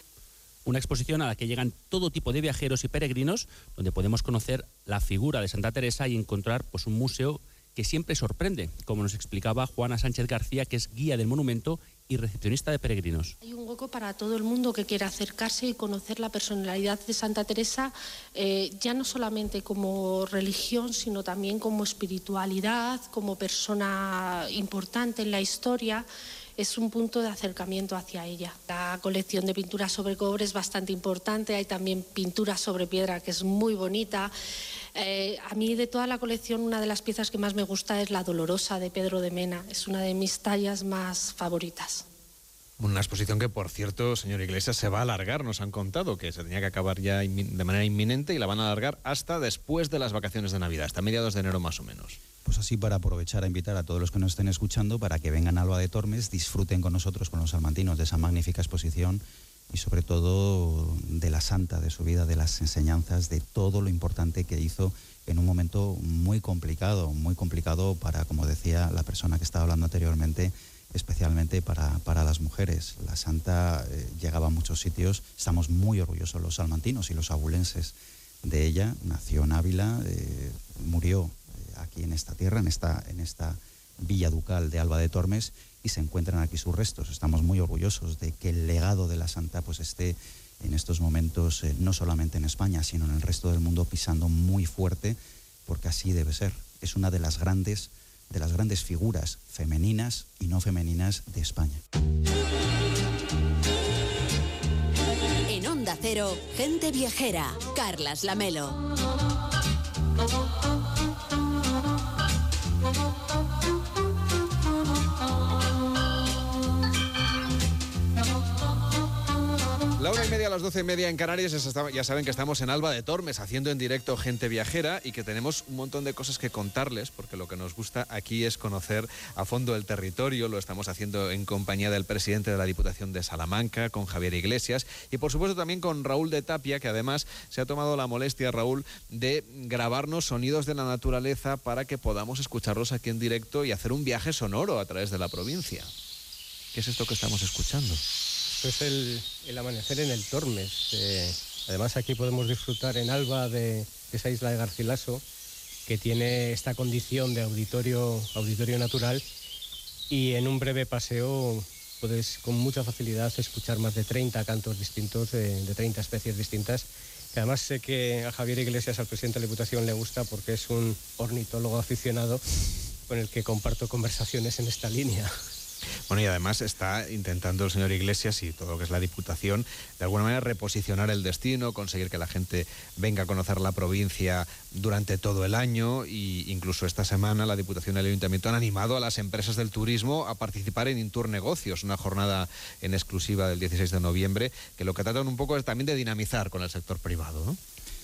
Una exposición a la que llegan todo tipo de viajeros y peregrinos, donde podemos conocer la figura de Santa Teresa y encontrar pues, un museo que siempre sorprende, como nos explicaba Juana Sánchez García, que es guía del monumento y recepcionista de peregrinos. Hay un hueco para todo el mundo que quiera acercarse y conocer la personalidad de Santa Teresa, eh, ya no solamente como religión, sino también como espiritualidad, como persona importante en la historia es un punto de acercamiento hacia ella. La colección de pinturas sobre cobre es bastante importante, hay también pinturas sobre piedra que es muy bonita. Eh, a mí de toda la colección una de las piezas que más me gusta es la Dolorosa de Pedro de Mena, es una de mis tallas más favoritas. Una exposición que, por cierto, señor Iglesias, se va a alargar, nos han contado que se tenía que acabar ya de manera inminente y la van a alargar hasta después de las vacaciones de Navidad, hasta mediados de enero más o menos. Pues así para aprovechar a invitar a todos los que nos estén escuchando para que vengan a Alba de Tormes, disfruten con nosotros, con los salmantinos, de esa magnífica exposición y sobre todo de la santa, de su vida, de las enseñanzas, de todo lo importante que hizo en un momento muy complicado, muy complicado para, como decía la persona que estaba hablando anteriormente, especialmente para, las mujeres. La santa eh, llegaba a muchos sitios, estamos muy orgullosos los salmantinos y los abulenses de ella, nació en Ávila, eh, murió aquí en esta tierra, en esta, en esta villa ducal de Alba de Tormes, y se encuentran aquí sus restos. Estamos muy orgullosos de que el legado de la santa pues esté en estos momentos, no solamente en España, sino en el resto del mundo, pisando muy fuerte, porque así debe ser. Es una de las grandes de las grandes figuras femeninas y no femeninas de España. En Onda Cero, gente viajera, Carlas Lamelo. La una y media a las doce y media en Canarias, ya saben que estamos en Alba de Tormes haciendo en directo gente viajera y que tenemos un montón de cosas que contarles, porque lo que nos gusta aquí es conocer a fondo el territorio, lo estamos haciendo en compañía del presidente de la Diputación de Salamanca, con Javier Iglesias, y por supuesto también con Raúl de Tapia, que además se ha tomado la molestia, Raúl, de grabarnos sonidos de la naturaleza para que podamos escucharlos aquí en directo y hacer un viaje sonoro a través de la provincia. ¿Qué es esto que estamos escuchando? Es el, amanecer en el Tormes. Eh, además aquí podemos disfrutar en Alba de, esa isla de Garcilaso, que tiene esta condición de auditorio, auditorio natural y en un breve paseo puedes con mucha facilidad escuchar más de 30 cantos distintos de, de 30 especies distintas. Además sé que a Javier Iglesias, al presidente de la Diputación, le gusta porque es un ornitólogo aficionado con el que comparto conversaciones en esta línea. Bueno, y además está intentando el señor Iglesias y todo lo que es la Diputación, de alguna manera reposicionar el destino, conseguir que la gente venga a conocer la provincia durante todo el año e incluso esta semana la Diputación y el Ayuntamiento han animado a las empresas del turismo a participar en Intour Negocios, una jornada en exclusiva del 16 de noviembre, que lo que tratan un poco es también de dinamizar con el sector privado, ¿no?